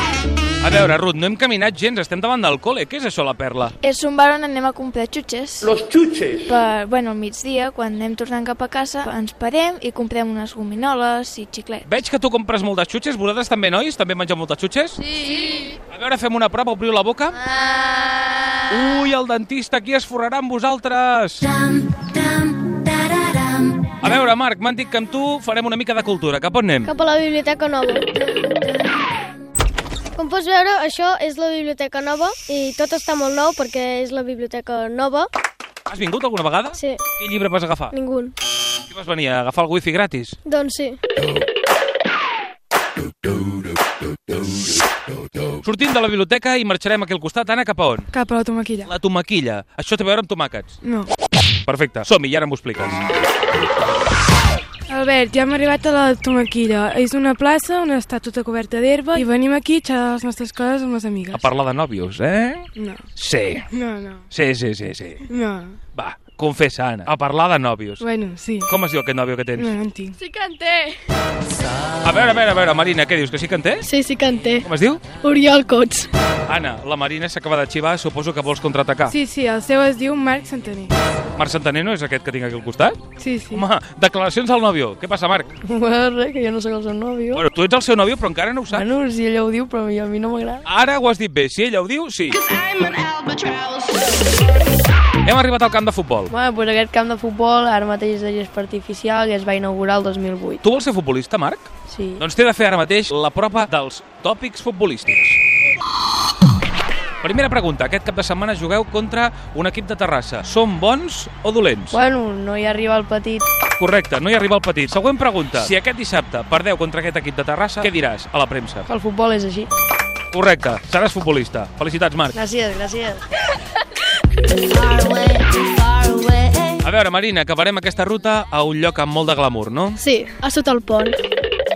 A veure, Ruth, no hem caminat gens, estem davant del col·le. Què és això, la perla? És un bar on anem a comprar xutxes. Los chuches. Per, bueno, al migdia, quan anem tornant cap a casa, ens parem i comprem unes gominoles i xiclets. Veig que tu compres moltes xutxes, vosaltres també, nois? També mengeu moltes xutxes? Sí. A veure, fem una prova, obriu la boca. Ah. Ui, el dentista aquí es forrarà amb vosaltres. A veure, Marc, m'han dit que amb tu farem una mica de cultura. Cap on anem? Cap a la Biblioteca Nova. Com pots veure, això és la Biblioteca Nova i tot està molt nou perquè és la Biblioteca Nova. Has vingut alguna vegada? Sí, Quin llibre vas agafar? ningú. Què vas venir, a agafar el wifi gratis? Doncs sí. Sortim de la biblioteca i marxarem aquí al costat. Anna, cap a on? cap a la tomaquilla. La tomaquilla. Això té a veure amb tomàquets. No. Perfecte. Som-hi, i ara m'ho expliques. Albert, ja hem arribat a la tomaquilla. És una plaça on està tota coberta d'herba i venim aquí a xerrar les nostres coses amb les A amigues. parlar de nòvios, eh? No, Sí. no, no, Sí, sí, sí, sí. no. Va, confessa, Anna. A parlar de nòvios. Bueno, sí. Com es diu aquest nòvio que tens? Mm. No, no en tinc. Sí que en té. A veure, a veure, a veure, Marina, què dius, que sí que en tens? Sí, sí que en té. Com es diu? Oriol Cots. Anna, la Marina s'acaba de xivar, suposo que vols contraatacar. Sí, sí, el seu es diu Marc Santaner. Marc Santaner no és aquest que tinc aquí al costat? Sí, sí. Home, declaracions al nòvio. Què passa, Marc? Bueno, res, que jo no sóc el seu nòvio. Bueno, tu ets el seu nòvio, però encara no ho saps. Bueno, si ella ho diu, però a mi no m'agrada. Ara ho has dit bé, si ella ho diu, sí. Hem arribat al camp de futbol. Bueno, doncs aquest camp de futbol ara mateix és de gespa artificial i es va inaugurar el 2008. Tu vols ser futbolista, Marc? Sí. Doncs t'he de fer ara mateix la prova dels tòpics futbolístics. Primera pregunta. Aquest cap de setmana jugueu contra un equip de Terrassa. Són bons o dolents? Bueno, no hi arriba el petit. Correcte, no hi arriba el petit. Següent pregunta. Si aquest dissabte perdeu contra aquest equip de Terrassa, què diràs a la premsa? que El futbol és així. Correcte, seràs futbolista. Felicitats, Marc. Gràcies, gràcies. A veure, Marina, acabarem aquesta ruta a un lloc amb molt de glamour, no? Sí, a sota el pont.